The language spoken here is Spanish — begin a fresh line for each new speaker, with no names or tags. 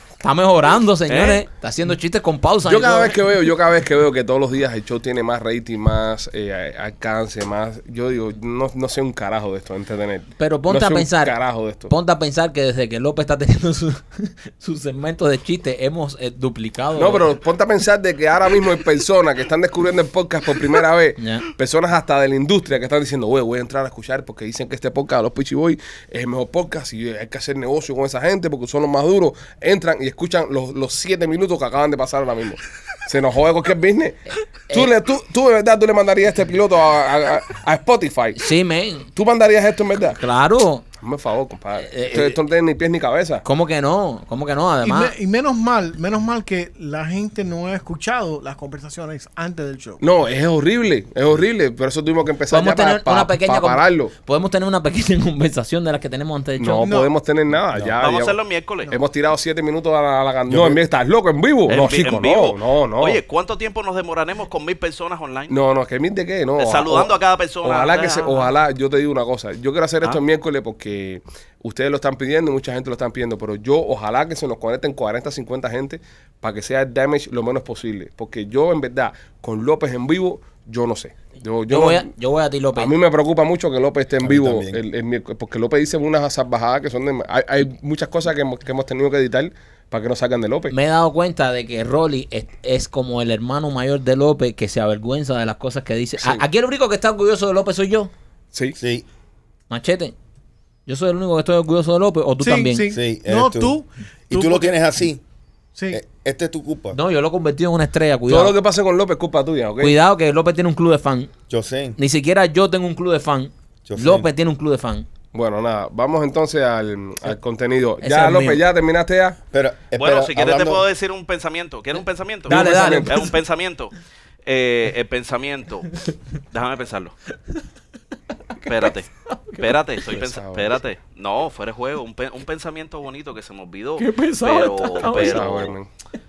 Está mejorando, señores.
¿Eh?
Está haciendo chistes con pausa.
Yo
y
cada
todo.
vez que veo, yo cada vez que veo que todos los días el show tiene más rating, más eh, alcance, más. Yo digo, no, no sé un carajo de esto, entretener.
Pero ponte
No sé
a pensar.
Un carajo de esto.
Ponte a pensar que desde que López está teniendo su, su segmento de chistes, hemos eh, duplicado.
No, pero ponte a pensar de que ahora mismo hay personas que están descubriendo el podcast por primera vez,
Ya.
personas hasta de la industria que están diciendo, güey, voy a entrar a escuchar porque dicen que este podcast de los Pichiboy es el mejor podcast y hay que hacer negocio con esa gente porque son los más duros. Entran y escuchan los, los siete minutos que acaban de pasar ahora mismo. Se nos jode cualquier business. Tú, le, tú, tú, de verdad, tú le mandarías este piloto a, a- a- a Spotify.
Sí, men.
¿Tú mandarías esto en verdad?
Claro.
Hazme favor, compadre.
Eh,
Esto-
eh,
esto no tiene ni pies ni cabeza.
¿Cómo que no? ¿Cómo que no?
Y,
Además.
me- y menos mal, menos mal que la gente no ha escuchado las conversaciones antes del show.
No, es horrible, es horrible. Por eso tuvimos que empezar
Podemos
ya para,
tener,
para-
una pequeña
para
con-
pararlo.
podemos tener una pequeña conversación de las que tenemos antes de show.
No, podemos tener nada. Ya,
vamos
Ah, ya-
a hacerlo el miércoles.
Hemos tirado siete minutos a la, a la can- No, en vivo, estás loco, en vivo.
En
no,
vi- en
chico,
vivo.
no, no, no.
Oye, ¿cuánto tiempo nos demoraremos con mil personas online?
no, no, que mil de qué, no. ah,
Eh, saludando a cada persona.
Ojalá que se,
Ah.
ojalá, yo te digo una cosa. Yo quiero hacer esto
Ah.
el miércoles porque ustedes lo están pidiendo, mucha gente lo están pidiendo, pero yo ojalá que se nos conecten 40, 50 gente para que sea el damage lo menos posible. Porque yo, en verdad, con López en vivo, yo no sé. Yo, yo
Yo,
no-
voy a, yo voy a ti, López.
A mí me preocupa mucho que López esté en
mí
vivo
también.
el, el miércoles, porque López dice unas salvajadas que son de... Hay, hay muchas cosas que hemos, que hemos tenido que editar para que no salgan de López.
Me he dado cuenta de que Rolly es, es como el hermano mayor de López que se avergüenza de las cosas que dice.
Sí.
A- aquí el único que está orgulloso de López soy yo,
Sí.
Sí,
Machete. Yo soy el único que estoy orgulloso de López, o tú
Sí,
también.
sí.
sí. eres
No, tú.
Y tú, lo
porque-
tienes así.
Sí.
Eh, Este es tu culpa.
No, yo lo he convertido en una estrella, cuidado.
Todo lo que pase con López es culpa tuya, ¿ok?
Cuidado que López tiene un club de fan.
Yo sé.
Ni siquiera yo tengo un club de fan.
Yo sé.
López tiene un club de fan.
Bueno, nada, vamos entonces al, al contenido.
Ese es
ya,
el
López,
mío.
ya terminaste ya.
Pero, espera,
Bueno, si quieres te
hablando-
puedo decir un pensamiento. ¿Quieres un pensamiento?
Dale,
Un
dale.
pensamiento. Es un pensamiento. Eh, el pensamiento. Déjame pensarlo. Espérate. Espérate, estoy
pesado.
pensando. Espérate. No, fuera de juego. Un, pe- un pensamiento bonito que se me olvidó.
Qué pesado
Pero,
está,
pero-
Esa, güey, man.